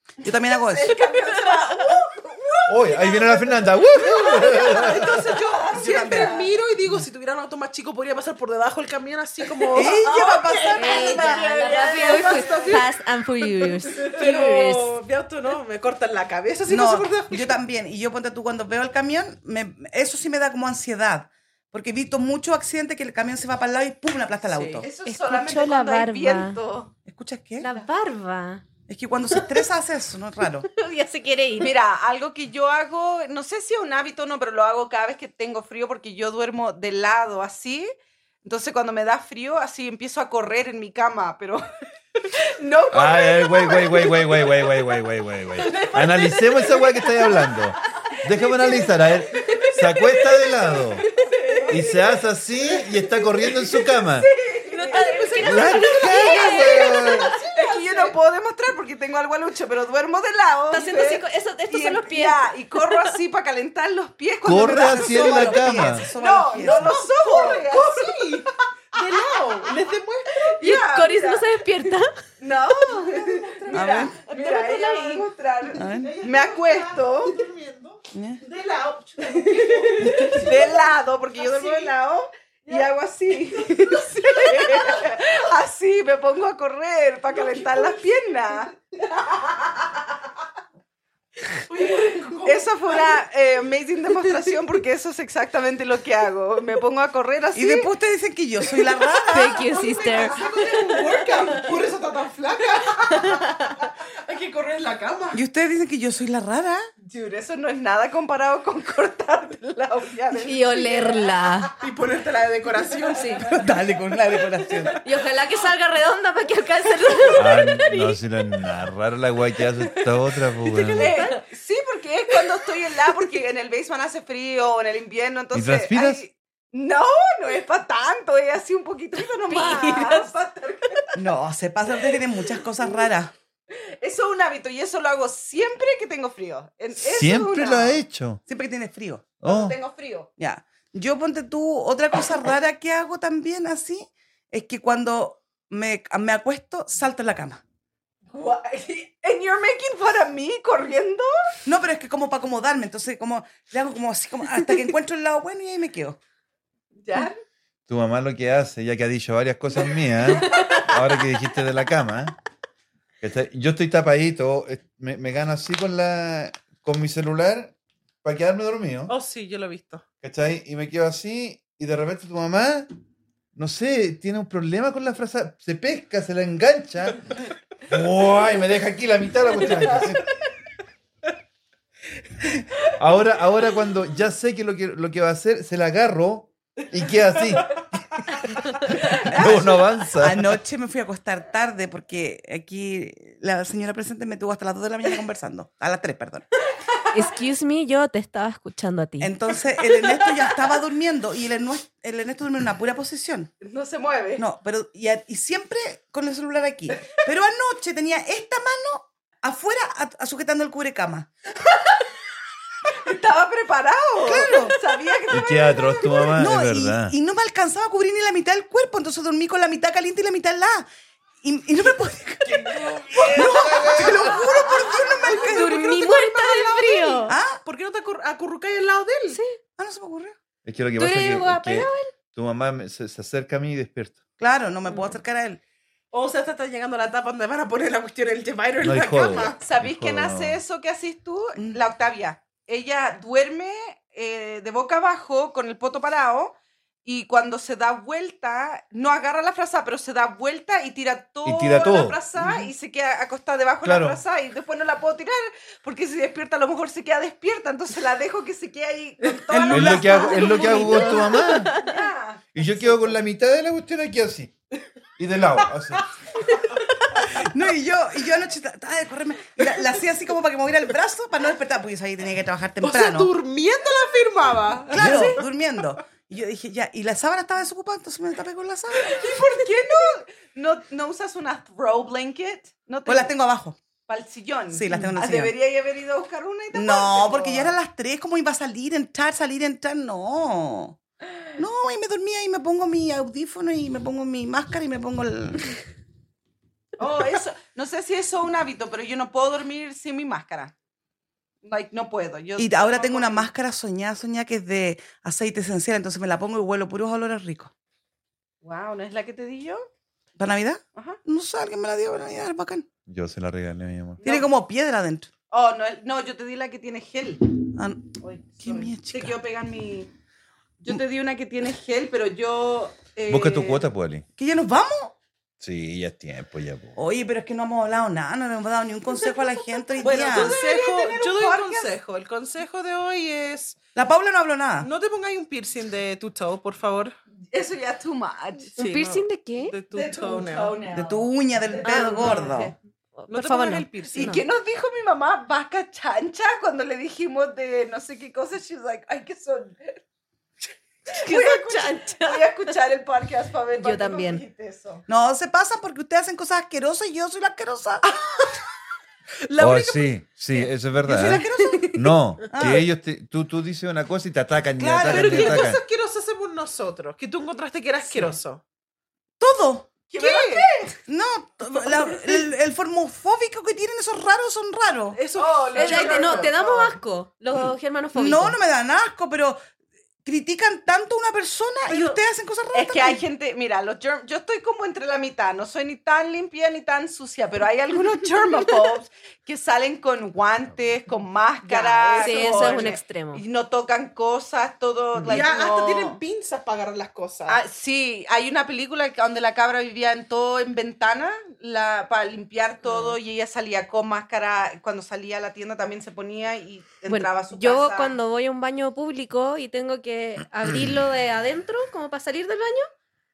Yo también hago eso. Oye, ahí viene la Fernanda. ¡Woo! Entonces yo siempre miro y digo, si tuviera un auto más chico podría pasar por debajo del camión así como... Ella va a pasar. Fast and Furious. Furious. Pero mi auto no, me cortan la cabeza si no, se No, por debajo. yo también. Y yo ponte tú cuando veo el camión, me- eso sí me da como ansiedad. Porque he visto muchos accidentes que el camión se va para el lado y pum, le aplasta el auto. Eso es Escucho solamente la cuando hay barba. viento. ¿Escuchas qué? La barba. Es que cuando se estresa hace eso, no es raro. ya se quiere ir. Mira, algo que yo hago, no sé si es un hábito o no, pero lo hago cada vez que tengo frío porque yo duermo de lado así. Entonces cuando me da frío, así empiezo a correr en mi cama, pero no Ay, ay, güey, güey, güey, güey, güey, güey, güey, güey, güey, güey, güey. Analicemos esa weá que estáis hablando. Déjame analizar, a ver. Se acuesta de lado. Y se hace así y está corriendo en su cama. La caga, güey. Es que yo no puedo demostrar porque tengo algo alucho, pero duermo de lado. Está haciendo ¿ves? así, co- eso- estos Y son em- los pies. ya, y corro así para calentar los pies cuando me Corre da- así en la cama. No, no los ojos, así. De lado, les demuestro. Y Ya, Coris mira. no se despierta. No. ver. Mira, mira, ella va a demostrar. A ver. Me acuesto ¿Eh? De lado. de lado, porque yo duermo de lado, y hago así. Sí. Así, me pongo a correr para calentar las piernas. Esa fue una eh, amazing demostración porque eso es exactamente lo que hago. Me pongo a correr así. Y después te dicen que yo soy la rara. Thank you, sister. Workout, por eso está tan flaca. Hay que correr en la cama. Y ustedes dicen que yo soy la rara. Dude, eso no es nada comparado con cortarte la uña. del- Y olerla. Y ponerte la de decoración. Sí. Dale con la decoración. Y ojalá que salga redonda para que alcance el Ah, no, si no es nada raro la weá que hace esta otra, pues, weón. Eh, sí, porque es cuando estoy en la, porque en el basement hace frío, o en el invierno, entonces... transpiras? ay, no, no es para tanto, es así un poquitito nomás. pa' tanto. No, se pasa, ustedes tienen muchas cosas raras. Eso es un hábito y eso lo hago siempre que tengo frío. En- eso es Siempre una- lo ha hecho. Siempre que tienes frío. Cuando Oh, tengo frío. Ya. Yo ponte tú, otra cosa rara que hago también así, es que cuando me, me acuesto, salto en la cama. Why? And you're making fun of me corriendo. No, pero es que como para acomodarme, entonces como le hago como así, como hasta que encuentro el lado bueno y ahí me quedo. Ya. tu mamá lo que hace, ya que ha dicho varias cosas mías, ¿eh? ahora que dijiste de la cama, ¿eh? ¿cachai? yo estoy tapadito, eh, me, me gano así con, la, con mi celular para quedarme dormido. Oh, sí, yo lo he visto. ¿Cachai? Y me quedo así y de repente tu mamá, no sé, tiene un problema con la frase, se pesca, se la engancha. ¡Uy! Me deja aquí la mitad de la cuestión. así. Ahora, ahora cuando ya sé que lo, que lo que va a hacer, se la agarro y queda así. No, no avanza. Anoche me fui a acostar tarde porque aquí la señora presente me tuvo hasta las 2 de la mañana conversando. A las 3, perdón. Excuse me, yo te estaba escuchando a ti. Entonces el Ernesto ya estaba durmiendo y el Ernesto, el Ernesto durmió en una pura posición. No se mueve. No, pero y, a- y siempre con el celular aquí. Pero anoche tenía esta mano afuera a- a- sujetando el cubrecama. Estaba preparado. Claro. Sabía que Es que atroz tu mamá, no, Ah, es y- verdad. y, no me alcanzaba a cubrir ni la mitad del cuerpo, entonces dormí con la mitad caliente y la mitad helada. Y, y no me podía. No, te lo juro por Dios, no me alcanzaba. Dormí muerta del frío. Ah, ¿Por qué no te acur- acurrucáis al lado de él? Sí. ah, no se me ocurrió. Es que lo que ¿Tú pasa eres es que- que, guapera, tu mamá me- se, se acerca a mí y despierto. Claro, no me puedo acercar a él. O sea, hasta está llegando la etapa donde van a poner la cuestión del divider en No hay la juego. cama. ¿Sabéis quién Hijo. hace eso que haces tú? Mm. La Octavia. Ella duerme eh, de boca abajo con el poto parado y cuando se da vuelta, no agarra la frazada, pero se da vuelta y tira toda todo. la frazada y se queda acostada debajo Claro. de la frazada y después no la puedo tirar porque si despierta a lo mejor se queda despierta, entonces la dejo que se quede ahí con toda la Es lo que hago, es lo que hago con tu mamá. frazada. Y yo quedo con la mitad de la cuestión aquí así. Y de lado, así. No, y yo, y yo anoche trataba de correrme. Y La, la hacía así como para que moviera el brazo para no despertar, porque yo ahí tenía que trabajar O sea, temprano. durmiendo la firmaba. Claro, durmiendo. Y yo dije, ya, y la sábana estaba desocupada, entonces me tapé con la sábana. ¿Por qué no, no, no usas una throw blanket? No te- Pues la tengo abajo. Para el sillón. Sí, las tengo en el Ah, sillón. Debería haber ido a buscar una y te No, porque ya eran las tres, ¿cómo iba a salir, entrar, salir, entrar? No. No, y me dormía y me pongo mi audífono y me pongo mi máscara y me pongo el... Oh, eso. No sé si eso es un hábito, pero yo no puedo dormir sin mi máscara. Like, no puedo. Yo Y ahora no tengo puedo. una máscara soñada, soñada que es de aceite esencial, entonces me la pongo y huelo puros olores ricos. Wow, ¿no es la que te di yo? ¿Para Navidad? Ajá. No sé, alguien me la dio para Navidad, es bacán. Yo se la regalé a mi mamá. Tiene como piedra adentro. Oh, no, el- no, yo te di la que tiene gel. Ah, no. Uy, Qué sorry. mía, Te chica. Mm. quiero pegar mi. Yo te di una que tiene gel, pero yo. eh, Busca tu cuota, Poli. ¿Que ya nos vamos? Sí, ya es tiempo, ya. po. Oye, pero es que no hemos hablado nada, no le hemos dado ni un consejo a la gente hoy Bueno, día. consejo, yo doy un podcast. consejo. El consejo de hoy es, La Paula no habló Ah. nada. no te pongáis un piercing de tu toe, por favor. Eso ya es too much. Sí, ¿Un no, piercing de qué? De tu De tu toenail. toenail. De tu uña, del dedo gordo. No Por te favor, pongas no. el piercing. ¿Y qué nos dijo mi mamá, vaca chancha, cuando le dijimos de no sé qué cosa? She's like, ay, que son. ¿Qué Voy a son chanchas? Voy a escuchar el podcast para ver. Yo por qué nos también. dijiste eso. No, se pasan porque ustedes hacen cosas asquerosas y yo soy la asquerosa. La Oh, única- sí, sí, eso es Yo soy la verdad. ¿eh? asquerosa. No, Ah. que ellos, te- tú, tú dices una cosa y te atacan, y te Claro, atacan, Pero te ¿qué atacan. cosas asquerosas hacemos nosotros? Que tú encontraste que era asqueroso. Todo. ¿Qué? No, to- la- el, el formofóbico que tienen esos raros son raros. Eso Oh, lo- Eh, te- No, te damos asco, los germanos No, no me dan asco, pero critican tanto a una persona y ustedes hacen cosas raras. Es que hay gente, mira, los germ- yo estoy como entre la mitad, no soy ni tan limpia ni tan sucia, pero hay algunos germaphobes que salen con guantes, con máscaras. Sí, con- eso es un extremo. Y no tocan cosas, todo. Ya like, no. hasta tienen pinzas para agarrar las cosas. Ah, sí, hay una película que- donde la cabra vivía en todo en ventana la, para limpiar todo y ella salía con máscara. Cuando salía a la tienda también se ponía y Bueno, entraba a su yo casa. cuando voy a un baño público y tengo que abrirlo de adentro, como para salir del baño,